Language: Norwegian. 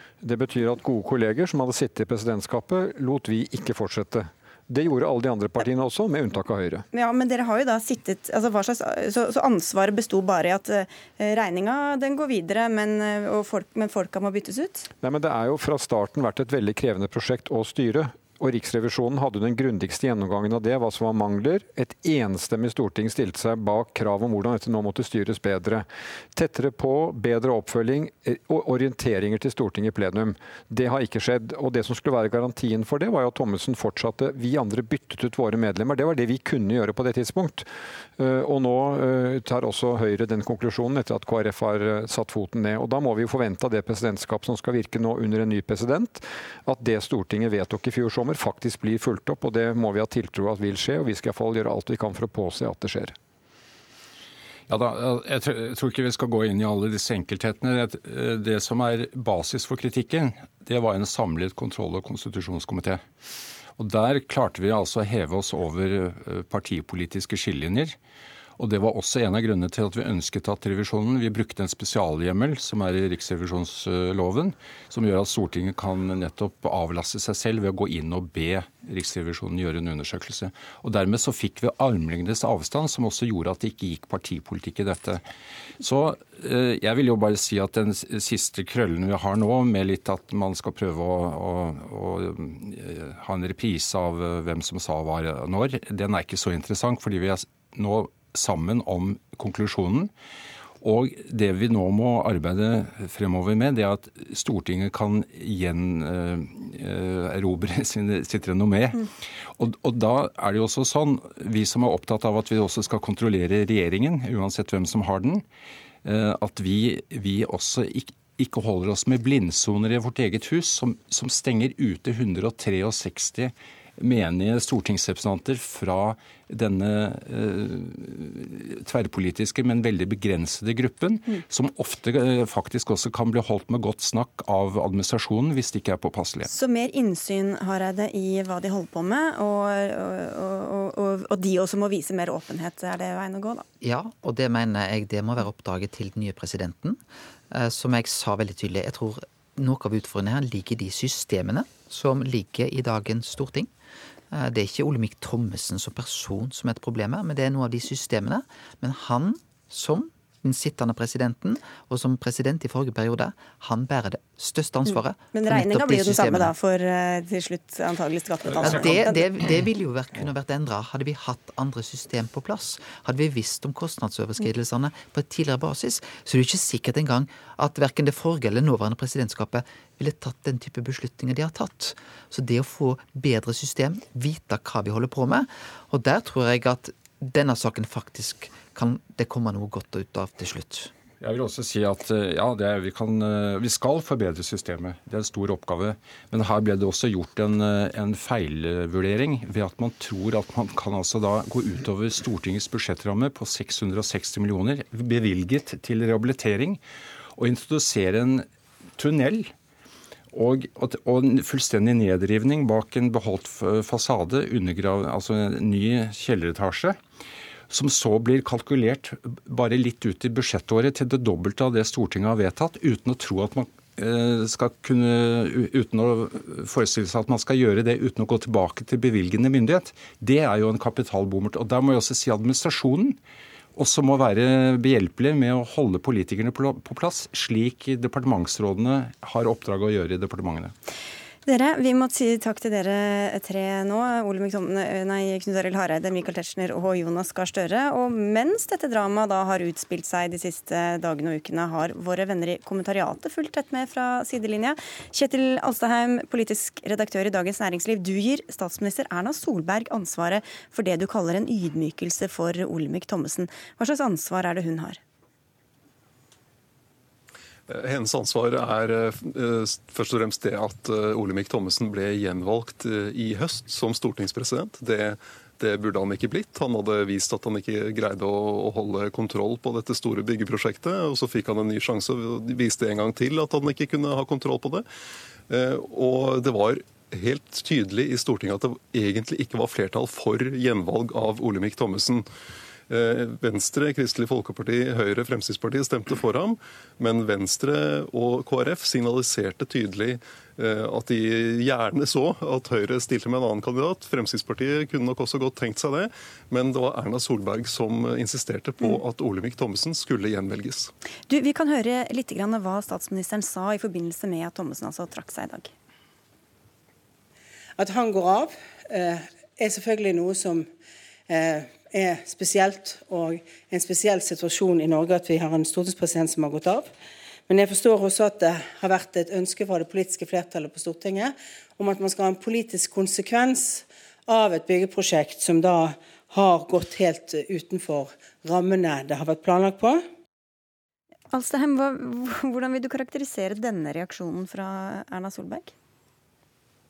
Det betyr at gode kolleger som hadde sittet i presidentskapet, lot vi ikke fortsette. Det gjorde alle de andre partiene også, med unntak av Høyre. Ja, Men dere har jo da sittet altså slags, så, så, ansvaret besto bare i at uh, regninga den går videre, men, uh, folk, men folka må byttes ut? Nei, men Det er jo fra starten vært et veldig krevende prosjekt å styre og Riksrevisjonen hadde den grundigste gjennomgangen av det, hva som var mangler. Et enstemmig storting stilte seg bak krav om hvordan dette nå måtte styres bedre. Tettere på, bedre oppfølging eh, og orienteringer til Stortinget i plenum. Det har ikke skjedd. Og det som skulle være garantien for det, var jo at Thommessen fortsatte. Vi andre byttet ut våre medlemmer. Det var det vi kunne gjøre på det tidspunkt. Eh, og nå eh, tar også Høyre den konklusjonen etter at KrF har satt foten ned. Og da må vi jo forvente av det presidentskap som skal virke nå under en ny president, at det Stortinget vedtok i fjor sommer kommer, faktisk blir fulgt opp. og Det må vi ha tiltro at vil skje, og vi skal iallfall gjøre alt vi kan for å påse at det skjer. Ja da, Jeg tror ikke vi skal gå inn i alle disse enkelthetene. Det som er basis for kritikken, det var en samlet kontroll- og konstitusjonskomité. Og Der klarte vi altså å heve oss over eh, partipolitiske skillelinjer Og Det var også en av grunnene til at vi ønsket at revisjonen Vi brukte en spesialhjemmel som er i riksrevisjonsloven, som gjør at Stortinget kan nettopp avlaste seg selv ved å gå inn og be Riksrevisjonen gjøre en undersøkelse. Og Dermed så fikk vi armlengdes avstand, som også gjorde at det ikke gikk partipolitikk i dette. Så eh, jeg vil jo bare si at den siste krøllen vi har nå, med litt at man skal prøve å, å, å eh, ha en reprise av eh, hvem som sa hva når, den er ikke så interessant. fordi vi er nå sammen om konklusjonen. Og det vi nå må arbeide fremover med, det er at Stortinget kan gjenerobre uh, sitt renommé. Mm. Og, og, da er det jo også sånn, vi som er opptatt av at vi også skal kontrollere regjeringen, uansett hvem som har den, uh, at vi, vi også ikke, ikke holder oss med blindsoner i vårt eget hus som, som stenger ute 163 menige stortingsrepresentanter fra denne eh, tverrpolitiske, men veldig begrensede gruppen, mm. som ofte eh, faktisk også kan bli holdt med godt snakk av administrasjonen hvis de ikke er påpasselige. Så mer innsyn Hareide, i hva de holder på med, og, og, og, og, de også må vise mer åpenhet. Er det veien å gå, da? Ja, og det mener jeg det må være oppdraget til den nye presidenten. Eh, som jeg sa veldig tydelig, jeg tror noe av utfordringen her ligger i de systemene som ligger i dagens storting. Eh, det er ikke Olemic Thommessen som person som er et problem her, men det er noe av de systemene. Men han som den sittende presidenten, og som president i forrige periode, han bærer det største ansvaret. Mm. Men regninga blir jo den samme da for uh, til slutt antagelig skattebetalerne? Ja, det, det, det ville jo vært, kunne vært endra hadde vi hatt andre system på plass. Hadde vi visst om kostnadsoverskridelsene på et tidligere basis, så er det ikke sikkert engang at verken det forrige eller nåværende presidentskapet ville tatt den type beslutninger de har tatt. Så det å få bedre system, vite hva vi holder på med, og der tror jeg at denne saken faktisk kan det komme noe godt ut av til slutt. Jeg vil også si at eh, ja, er, vi, kan, eh, vi, skal forbedre systemet. Det er en stor oppgave. Men her ble det også gjort en, eh, en feilvurdering ved at man tror at man kan altså da gå utover Stortingets budsjettramme på 660 millioner bevilget til rehabilitering og introdusere en tunnel og, og, en fullstendig nedrivning bak en beholdt fasade, altså en ny kjelleretasje som så blir kalkulert bare litt ut i budsjettåret til det dobbelte av det Stortinget har vedtatt, uten å tro at man eh, skal kunne, uten å forestille seg at man skal gjøre det uten å gå tilbake til bevilgende myndighet, det er jo en kapitalbommert. Og Der må jeg også si administrasjonen også må være behjelpelig med å holde politikerne på plass, slik departementsrådene har oppdrag å gjøre i departementene. Dere, Vi må si takk til dere tre nå. Ole nei, Knut Arild Hareide, Michael Tetzschner og Jonas Gahr Støre. Og mens dette dramaet da har utspilt seg de siste dagene og ukene, har våre venner i kommentariatet fulgt tett med fra sidelinja. Kjetil Alstaheim, politisk redaktør i Dagens Næringsliv. Du gir statsminister Erna Solberg ansvaret for det du kaller en ydmykelse for Olemic Thommessen. Hva slags ansvar er det hun har? Eh, hennes ansvar er eh, først og fremst det at eh, Olemic Thommessen ble gjenvalgt i høst som stortingspresident. Det, det, burde han ikke blitt. Han hadde vist at han ikke greide å, holde kontroll på dette store byggeprosjektet. og Så fikk han en ny sjanse og viste en gang til at han ikke kunne ha kontroll på det. Og det var helt tydelig i Stortinget at det egentlig ikke var flertall for gjenvalg av Olemic Thommessen. Eh, Venstre, Kristelig Folkeparti, Høyre, Fremskrittspartiet stemte for ham, men Venstre og KrF signaliserte tydelig eh, at de gjerne så at Høyre stilte med en annen kandidat. Fremskrittspartiet kunne nok også godt tenkt seg det, men det var Erna Solberg som insisterte på mm. at Olemic Thommessen skulle gjenvelges. Du, vi kan høre litt grann hva statsministeren sa i forbindelse med at Thommessen altså trakk seg i dag. At han går av, eh, er selvfølgelig noe som er spesielt og en spesiell situasjon i Norge at vi har en stortingspresident som har gått av. Men jeg forstår også at det har vært et ønske fra det politiske flertallet på Stortinget om at man skal ha en politisk konsekvens av et byggeprosjekt som da har gått helt utenfor rammene det har vært planlagt på. Alstaheim, hvordan vil du karakterisere denne reaksjonen fra Erna Solberg?